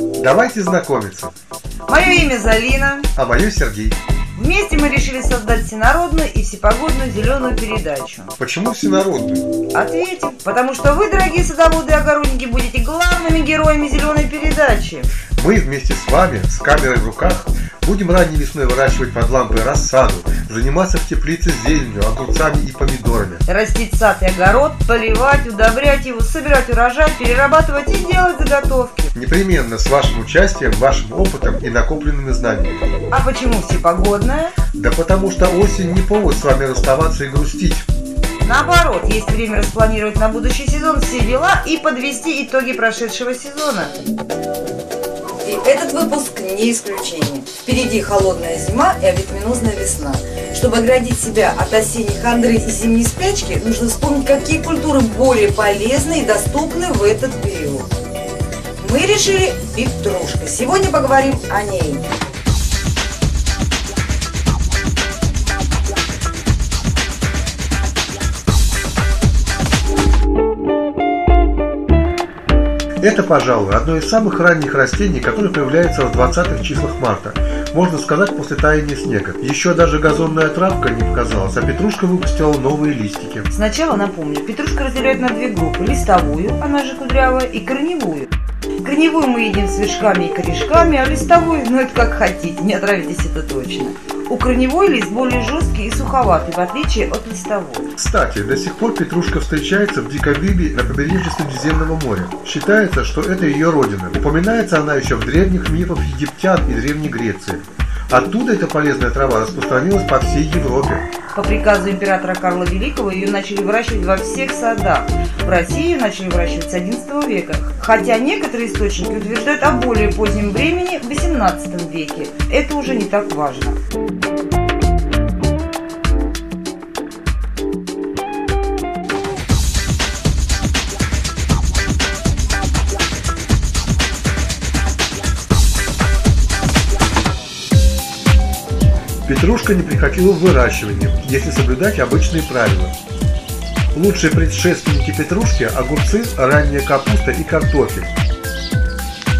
Давайте знакомиться. Мое имя Залина. А мое Сергей. Вместе мы решили создать всенародную и всепогодную зеленую передачу. Почему всенародную? Ответим. Потому что вы, дорогие садоводы и огородники, будете главными героями зеленой передачи. Мы вместе с вами, с камерой в руках, будем ранней весной выращивать под лампой рассаду, заниматься в теплице зеленью, огурцами и помидорами. Растить сад и огород, поливать, удобрять его, собирать урожай, перерабатывать и делать заготовки. Непременно с вашим участием, вашим опытом и накопленными знаниями. А почему всепогодная? Да потому что осень не повод с вами расставаться и грустить. Наоборот, есть время распланировать на будущий сезон все дела и подвести итоги прошедшего сезона. И этот выпуск не исключение. Впереди холодная зима и авитаминозная весна. Чтобы оградить себя от осенней хандры и зимней спячки, нужно вспомнить, какие культуры более полезны и доступны в этот период. Мы решили петрушка. Сегодня поговорим о ней. Это, пожалуй, одно из самых ранних растений, которое появляется в 20-х числах марта. Можно сказать, после таяния снега. Еще даже газонная травка не показалась, а петрушка выпустила новые листики. Сначала напомню, петрушка разделяют на две группы. Листовую, она же кудрявая, и корневую. Корневую мы едим с вершками и корешками, а листовую, ну это как хотите, не отравитесь это точно. У корневой лист более жесткий и суховатый, в отличие от листовой. Кстати, до сих пор петрушка встречается в дикой рыбе на побережье Средиземного моря. Считается, что это ее родина. Упоминается она еще в древних мифах египтян и Древней Греции. Оттуда эта полезная трава распространилась по всей Европе. По приказу императора Карла Великого ее начали выращивать во всех садах. В России ее начали выращивать с XI века. Хотя некоторые источники утверждают о более позднем времени в XVIII веке. Это уже не так важно. Петрушка не приходила в выращивание, если соблюдать обычные правила. Лучшие предшественники петрушки – огурцы, ранняя капуста и картофель.